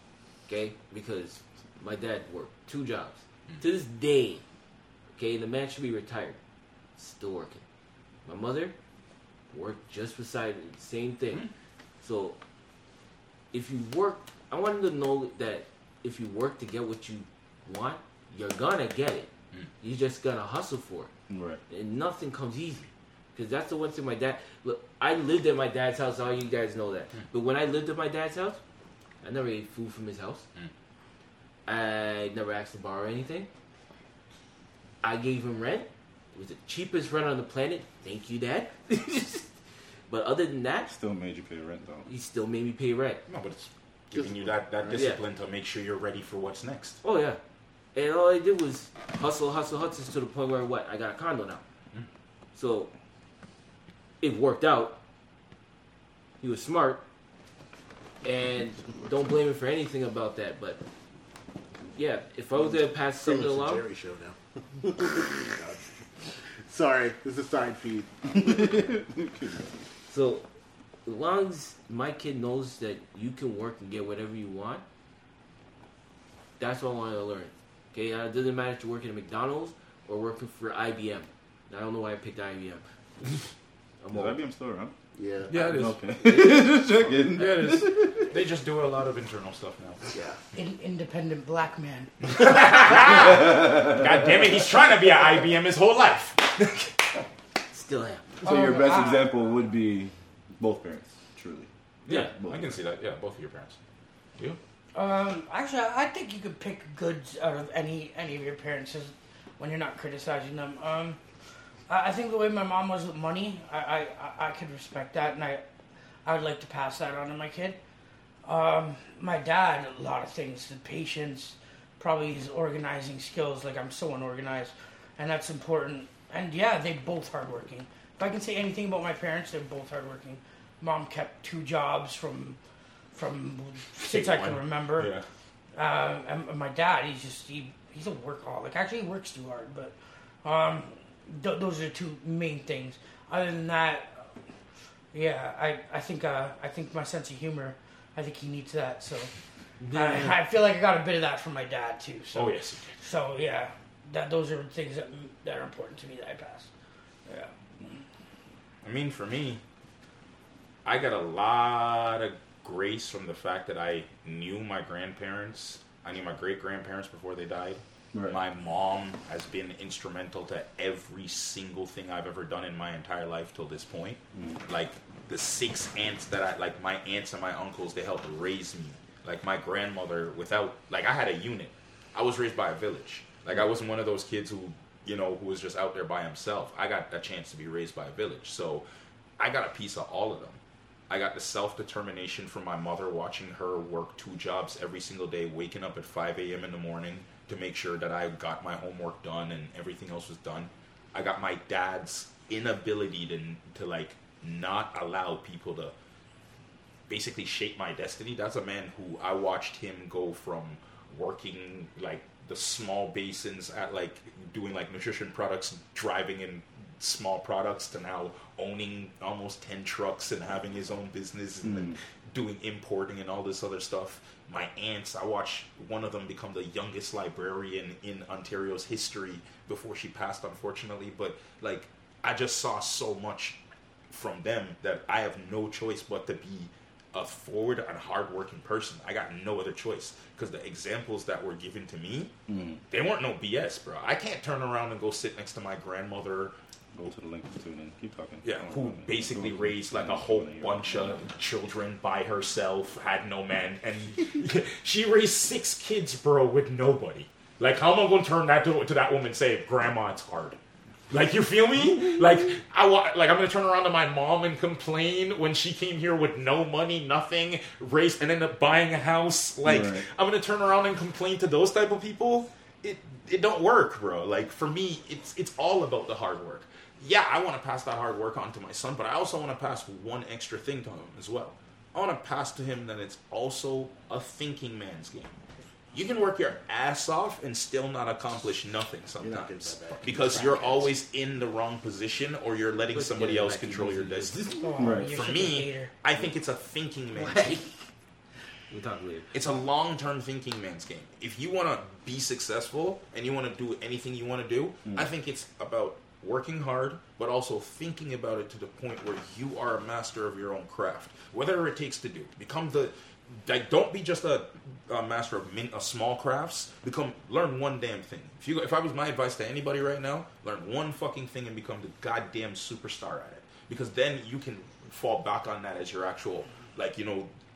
Okay? Because my dad worked two jobs. Mm. To this day, okay, the man should be retired. Still working. My mother worked just beside me. Same thing. Mm. So if you work I want him to know that if you work to get what you want, you're gonna get it. Mm. You just gotta hustle for it Right. and nothing comes easy. Because that's the one thing my dad. Look, I lived at my dad's house. All you guys know that. Mm. But when I lived at my dad's house, I never ate food from his house. Mm. I never asked to borrow anything. I gave him rent. It was the cheapest rent on the planet. Thank you, Dad. but other than that, Still made you pay rent though. he still made me pay rent. No, but it's giving you that, that discipline to make sure you're ready for what's next. Oh yeah, And all I did was hustle, hustle, hustle to the point where what? I got a condo now. Mm. So it worked out. He was smart. And don't blame him for anything about that, but yeah, if I was to pass Pretty something much the along, Jerry show now. Sorry, this is a side feed. So, as long as my kid knows that you can work and get whatever you want, that's what I want to learn. Okay, uh, it doesn't matter if you're working at McDonald's or working for IBM. I don't know why I picked IBM. I'm Is old. IBM still around? Yeah. Yeah, it is. Okay. Just checking. Yeah, it is. They just do a lot of internal stuff now. Yeah. In, independent black man. God damn it, he's trying to be at IBM his whole life. Still am. So your Um, best I- example would be both parents, truly. Yeah, both. I can see that. Yeah, both of your parents. You? Um, actually, I think you could pick goods out of any any of your parents when you're not criticizing them. Um, I, I think the way my mom was with money, I, I, I- could respect that, and I I would like to pass that on to my kid. Um, my dad, a lot of things, the patience, probably his organizing skills. Like I'm so unorganized, and that's important. And yeah, they both hardworking. If I can say anything about my parents, they're both hardworking. Mom kept two jobs from from since I can remember. Yeah. Uh, and my dad, he's just he, he's a workaholic. Actually, he works too hard, but um, th- those are the two main things. Other than that, yeah, I I think uh, I think my sense of humor, I think he needs that. So I, I feel like I got a bit of that from my dad too. So Oh yes. so yeah, that those are things that that are important to me that I pass. Yeah. I mean, for me, I got a lot of grace from the fact that I knew my grandparents. I knew my great grandparents before they died. Right. My mom has been instrumental to every single thing I've ever done in my entire life till this point. Mm. Like the six aunts that I like, my aunts and my uncles, they helped raise me. Like my grandmother, without like I had a unit. I was raised by a village. Like I wasn't one of those kids who, you know, who was just out there by himself. I got a chance to be raised by a village. So I got a piece of all of them. I got the self determination from my mother watching her work two jobs every single day, waking up at 5 a.m. in the morning to make sure that I got my homework done and everything else was done. I got my dad's inability to, to like not allow people to basically shape my destiny. That's a man who I watched him go from working like the small basins at like doing like nutrition products, driving in small products to now owning almost 10 trucks and having his own business and then hmm. doing importing and all this other stuff. My aunts, I watched one of them become the youngest librarian in Ontario's history before she passed, unfortunately. But like, I just saw so much from them that I have no choice but to be a forward and hardworking person. I got no other choice because the examples that were given to me, hmm. they weren't no BS, bro. I can't turn around and go sit next to my grandmother, Go to the link and keep talking. yeah, who basically raised like a whole bunch of children by herself, had no man, and she raised six kids, bro, with nobody. Like, how am I going to turn that to, to that woman and say, "Grandma, it's hard"? Like, you feel me? Like, I wa- like I'm gonna turn around to my mom and complain when she came here with no money, nothing, raised, and ended up buying a house. Like, Right. I'm gonna turn around and complain to those type of people. It it don't work, bro. Like for me, it's it's all about the hard work. Yeah, I want to pass that hard work on to my son, but I also want to pass one extra thing to him as well. I want to pass to him that it's also a thinking man's game. You can work your ass off and still not accomplish nothing You're sometimes because you're always in the wrong position or you're letting But somebody else control your destiny. Oh, Right. For me. I think it's a thinking man's Right. game. We'll talk later. It's a long term thinking man's game. If you want to be successful and you want to do anything you want to do, mm. I think it's about working hard, but also thinking about it to the point where you are a master of your own craft. Whatever it takes to do. Become the. Like, don't be just a, a master of min, small crafts. Become learn one damn thing. If you if I was my advice to anybody right now, learn one fucking thing and become the goddamn superstar at it. Because then you can fall back on that as your actual like you know